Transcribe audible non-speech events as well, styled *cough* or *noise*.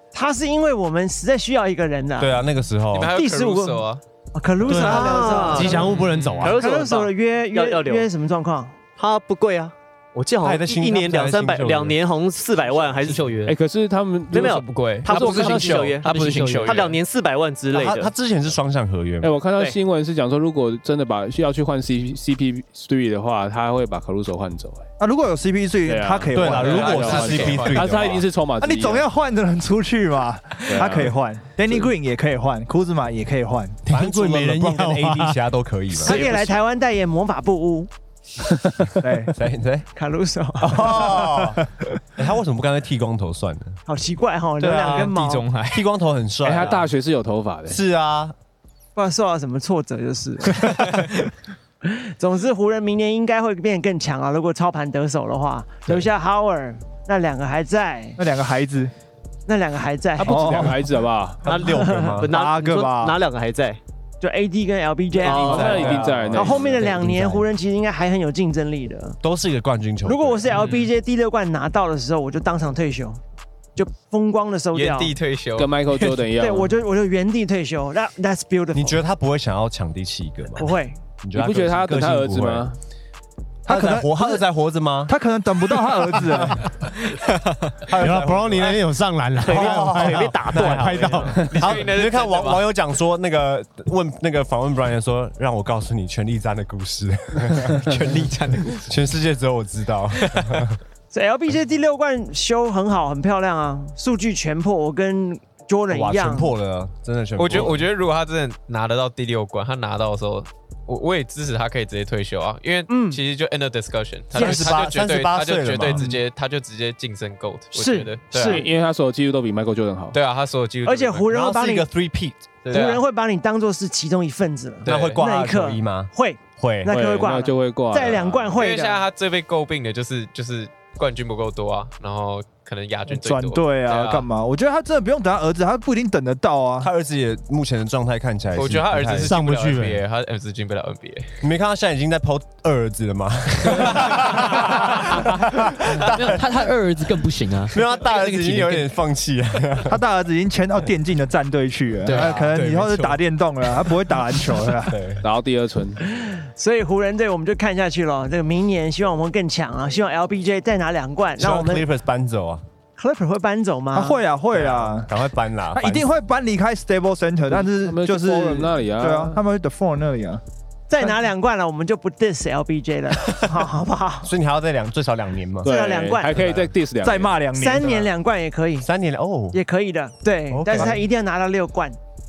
他是因为我们实在需要一个人的。哦对啊，那个时候你们还有第十五个 Caruso 啊， c a r u s 对 o 啊他吉留着。祥物不能走啊可。是 c a r u s o 的约要要约留约什么状况？他不贵啊，我记得好他还在像新一年他两还在三新百，秀约两年好像四百万还还是是秀约哎，，可是他们没有没有不贵，他是不是我看到新新秀秀约他不是新秀约，他两年四百万之类他他的。之前是双向合约哎，嘛，我看到对新闻是讲说，如果真的把需要去换 C C P three 的话，他会把 Caruso 换走。哎，啊，如果有 CP 对3啊他可以对换啦，啊如果他是 CP3，他的他话一定是筹码之啊，一啊。你总要换的人出去嘛，对啊他可以换，Danny Green 也可以换，Kuzma 也可以换，反正除了没人 LeBron 跟要啊 AD 其他都可以嘛。他可以来台湾代言魔法布屋 *laughs* 对，谁谁？ c a r u s o 哦， *laughs* 哎他为什么不干脆剃光头算了？好奇怪哈，留两根毛，地不知中海，剃光头很帅哎，啊。他大学是有头发的。是啊，道受到什么挫折就是 *laughs* 了。总之，湖人明年应该会变得更强啊！如果操盘得手的话，留下 Howard，那两个还在，那两个孩子，那两个还啊在，不哦止两个孩子好不好？他六 *laughs* 个吗不？八哪个吧哪两个还在？就 AD 跟 LBJ。哦那一定在。啊然后后面的两年，对湖人其实应该还很有竞争力的。都是一个冠军球如队。果我是 LBJ 第六冠拿到的时候，我就当场退休，就风光的收原掉。地退休跟，Michael Jordan 一样，对，我就我就原地退休。那 That's beautiful。你觉得他不会想要抢第七个吗？不会？你你不觉得他等他儿子吗？他可才能活，他才活着吗？他可能等不到他儿子了。 *laughs* 有了 Brownie 那边有上篮了，被打断，拍到。好，确定你那是就看网真的吗网友讲说，那个问那个访问 Brian 说，让我告诉你权力战的故事，权力战的故事。全世界只有我知道。这 LBJ 第六冠修很好，很漂亮啊，数据全破，我跟 Jordan 哇，一样全。破了，真的全破了。我觉得，我觉得如果他真的拿得到第六冠，他拿到的时候，我我也支持他可以直接退休啊，因为嗯其实就 end of discussion，他就38他就绝对38他就岁了绝对嘛直接他就直接晋升 GOAT，我是觉得对啊是因为他所有记录都比 Michael Jordan 好。对啊，他所有记录，而且湖人然会后把是一你，个湖 three peat，对啊人会把你当做是其中一份子了。对那会挂那他一的刻球衣吗？会，会，那就会挂那就会挂了。再两冠因为会现在的。他最被诟病的就是就是冠军不够多啊，然后可能亚军最多转队啊，干？嘛？我觉得他真的不用等他儿子，他不一定等得 *laughs* 到啊。他儿子也目前的状态看起来是我不太，觉欸得他儿子是上不去 NBA，他儿子进不了 NBA。你没看他现在已经在 PO 二儿子了吗？没有他他二儿子更不行 *laughs* 啊。没有，他大儿子已 *laughs* 经有点放弃了。他大儿子已经签到电竞的战队去了，对啊他可能以后对没是错打电动了，他不会打篮球 *laughs* 了。对，然后第二轮，所以湖人队我们就看下去了。这个明年希望我们更强啊，希望 LBJ 再拿两冠，希让我望们 Clippers 搬走啊， Clipper 会搬走吗？他会啊，会啊，赶快搬啦！他一定会。会搬离开 Stable Center，但是他们就去是 Forum 那里啊对啊，他们去 The Forum 那里啊。再拿两冠了，我们就不 diss LBJ 了，好好不好？所以你还要再两最少两年吗？这个对，两冠还可以再 diss 两，再。骂两年，三年两冠也可以，三年了哦，也可以的，对。 OK 但是他一定要拿到六冠。